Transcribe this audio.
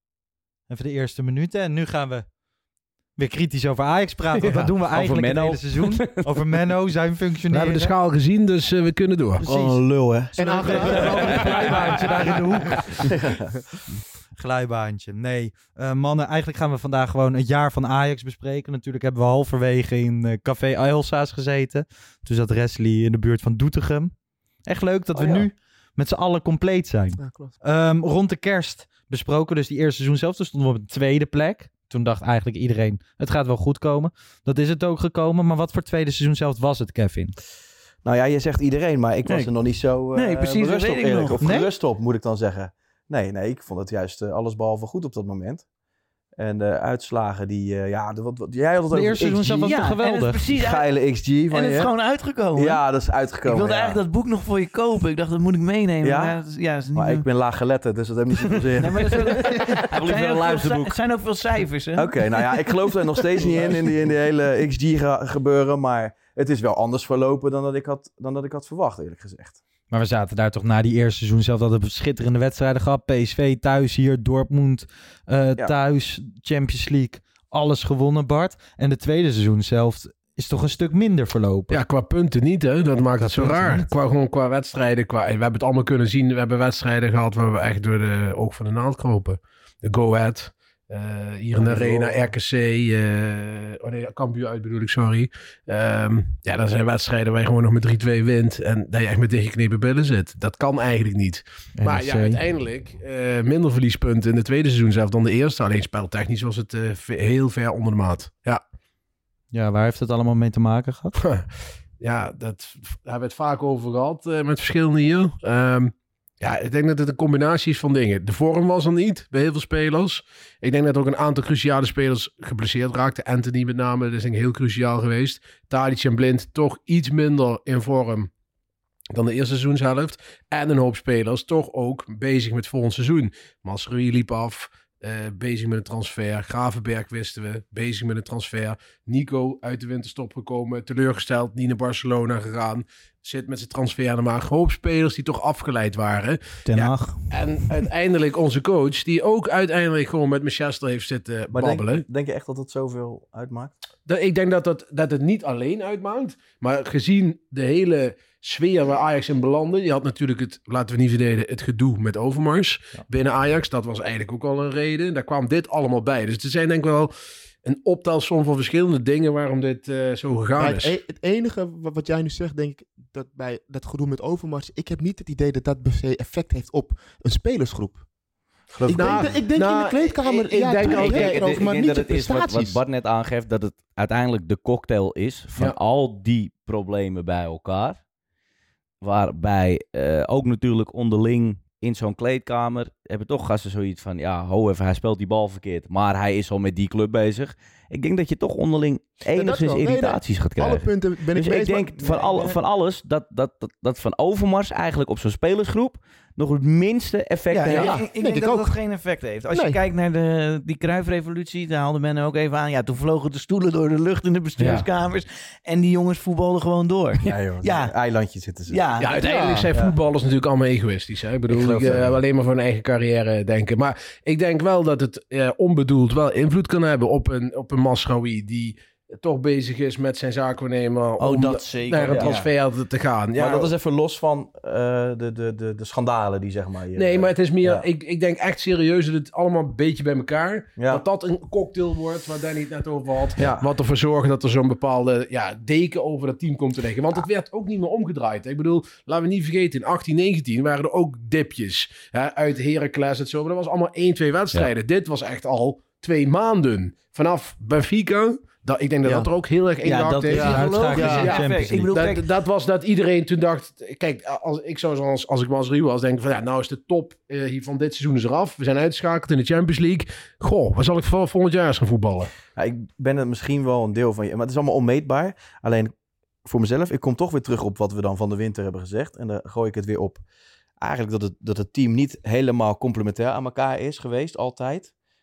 Even de eerste minuten. En nu gaan we weer kritisch over Ajax praten. Want Ja, dat doen we over eigenlijk het Menno. hele seizoen. Over Menno, zijn We functioneren. hebben de schaal gezien, dus eh, we kunnen door. Precies. Oh, een lul, hè? En En aangenaam. aangenaam. daar in de hoek. Glijbaantje. Nee, Eh, mannen, eigenlijk gaan we vandaag gewoon het jaar van Ajax bespreken. Natuurlijk hebben we halverwege in eh, Café Elsa's gezeten. Toen zat Wesley in de buurt van Doetinchem. Echt leuk dat Oh, we ja. nu met z'n allen compleet zijn. Ja, klopt. Ehm, rond de kerst besproken we dus die eerste seizoen zelf. Toen stonden we op de tweede plek. Toen dacht eigenlijk iedereen, het gaat wel goed komen. Dat is het ook gekomen. Maar wat voor tweede seizoen zelf was het, Kevin? Nou ja, je zegt iedereen, maar ik was Nee. er nog niet zo eh Nee, precies, dat berust weet op, ik eerlijk. nog. Of Nee? gerust op, moet ik dan zeggen. Nee, nee, ik vond het juist eh, allesbehalve goed op dat moment. En de uitslagen die, eh, ja, de- wat, wat, jij had het De over eerste XG. seizoen zelf was toch Ja, en het is geweldig? precies Die uit- geile XG van en het je. is gewoon uitgekomen. Ja, dat is Ik uitgekomen. wilde ja. eigenlijk dat boek nog voor je kopen. Ik dacht, dat moet ik meenemen. Ja? Maar, dat is- ja, dat is niet Maar meer- ik ben laag geletterd, dus dat heeft niet zoveel zin. Nee, maar dat is wel- wil Zijn wel ook een veel luisterboek. ci- Het zijn ook veel cijfers, hè? Oké, nou ja, ik geloof er nog steeds niet in, in die, in die hele XG-gebeuren. Maar het is wel anders verlopen dan dat, ik had, dan dat ik had verwacht, eerlijk gezegd. Maar we zaten daar toch na die eerste seizoen zelf dat we schitterende wedstrijden gehad. PSV thuis hier, Dortmund eh, Ja. thuis, Champions League. Alles gewonnen, Bart. En de tweede seizoen zelf is toch een stuk minder verlopen. Ja, qua punten niet, hè. Dat maakt het zo punten raar. niet. Qua, gewoon qua wedstrijden. Qua, we hebben het allemaal kunnen zien. We hebben wedstrijden gehad waar we echt door de oog van de naald kropen. De Go Ahead. eh, hier in de Arena, RKC. eh, oh nee, Cambuur uit bedoel ik, sorry. Ehm, ja, dat zijn wedstrijden waar je gewoon nog met 3-2 wint. En dat je echt met dichtgeknepen billen zit. Dat kan eigenlijk niet. Dus, Maar ja, e- NEC. uiteindelijk eh, minder verliespunten in het tweede seizoen zelf dan de eerste. Alleen speltechnisch was het eh, ve- heel ver onder de maat. Ja. Ja, waar heeft het allemaal mee te maken gehad? Ja, dat, daar hebben we het vaak over gehad eh, met verschillende hier. Ehm, ja, ik denk dat het een combinatie is van dingen. De vorm was er niet bij heel veel spelers. Ik denk dat ook een aantal cruciale spelers geblesseerd raakten. Anthony met name, dat is denk ik heel cruciaal geweest. Tadic en Blind toch iets minder in vorm dan de eerste seizoenshelft. En een hoop spelers toch ook bezig met volgend seizoen. Masrui liep af, eh, bezig met een transfer. Gravenberg wisten we, bezig met een transfer. Nico uit de winterstop gekomen, teleurgesteld, niet naar Barcelona gegaan. Zit met zijn transfer, maar een hoop spelers die toch afgeleid waren. Ten Ja, Hag. en uiteindelijk onze coach, die ook uiteindelijk gewoon met Manchester heeft zitten Maar babbelen. denk, denk je echt dat dat zoveel uitmaakt? Dat- ik denk dat, dat, dat het niet alleen uitmaakt. Maar gezien de hele sfeer waar Ajax in belandde. Je had natuurlijk het, laten we niet verdelen, het gedoe met Overmars binnen Ajax. Dat was eigenlijk ook al een reden. Daar kwam dit allemaal bij. Dus er zijn denk ik wel een optelsom van verschillende dingen waarom dit eh, zo Maar gegaan het, is. e- het enige wa- wat jij nu zegt, denk ik, dat bij dat gedoe met Overmars, ik heb niet het idee dat dat per se effect heeft op een spelersgroep. Geloof ik ik denk, niet. dat- ik denk in Nou, de kleedkamer, ik- ik ja, denk tuurlijk, ook- je hebt ik- erover, ik maar denk niet dat de het is wat- prestaties. wat Wat Bart net aangeeft, dat het uiteindelijk de cocktail is van Ja. al die problemen bij elkaar. Waarbij eh, ook natuurlijk onderling in zo'n kleedkamer hebben toch gasten zoiets van... Ja, ho even, hij speelt die bal verkeerd, maar hij is al met die club bezig. Ik denk dat je toch onderling dat enigszins wel. Nee, nee, irritaties gaat alle krijgen. punten ben ik dus mee ik eens, denk maar- van, nee, alle- nee. van alles dat, dat, dat, dat van Overmars eigenlijk op zo'n spelersgroep... nog het minste effect Ja, heeft. ja, ik, ik denk, dat dat geen effect heeft. Als je Nee. kijkt naar de, die Kruifrevolutie, daar haalde men ook even aan. Ja, toen vlogen de stoelen door de lucht in de bestuurskamers. En die jongens voetbalden gewoon door. Ja, joh. Ja. Eilandje zitten ze. Ja, Ja, uiteindelijk zijn voetballers natuurlijk allemaal egoïstisch. Hè? Ik bedoel, Ik ik geloof dat eh, wel. alleen maar voor hun eigen carrière denken. Maar ik denk wel dat het eh, onbedoeld wel invloed kan hebben op een, op een Masraoui die toch bezig is met zijn zaakwaarnemer om dat zeker, naar een ja. transfer te gaan. Ja, maar dat is even los van eh, de, de, de, de schandalen die zeg maar hier... Nee, maar het is meer, eh, Ja. ik, ik denk echt serieus dat het allemaal een beetje bij elkaar, Ja. dat dat een cocktail wordt waar Danny het net over had. Ja. Wat ervoor zorgt dat er zo'n bepaalde ja, deken over dat team komt te liggen. Want het werd ook niet meer omgedraaid. Ik bedoel, laten we niet vergeten, in 18, 19 waren er ook dipjes hè, uit Heracles en zo. Maar dat was allemaal 1, 2 wedstrijden. Dit was echt al twee maanden. Vanaf Benfica, dat, ik denk dat Ja. dat er ook heel erg in Ja, gehakt dat heeft. is Ja, een uitschakeling Ja, in de ja. Champions League. Ik bedoel, Dat- kijk, dat was dat iedereen toen dacht... Kijk, als, ik zou zoals, als ik was Ruw was, denken van... Ja, nou is de top eh, hier van dit seizoen is eraf. We zijn uitgeschakeld in de Champions League. Goh, waar zal ik voor volgend jaar eens gaan voetballen? Ja, ik ben het misschien wel een deel van je, maar het is allemaal onmeetbaar. Alleen voor mezelf, ik kom toch weer terug op wat we dan van de winter hebben gezegd. En daar gooi ik het weer op. Eigenlijk dat het, dat het team niet helemaal complementair aan elkaar is geweest, altijd.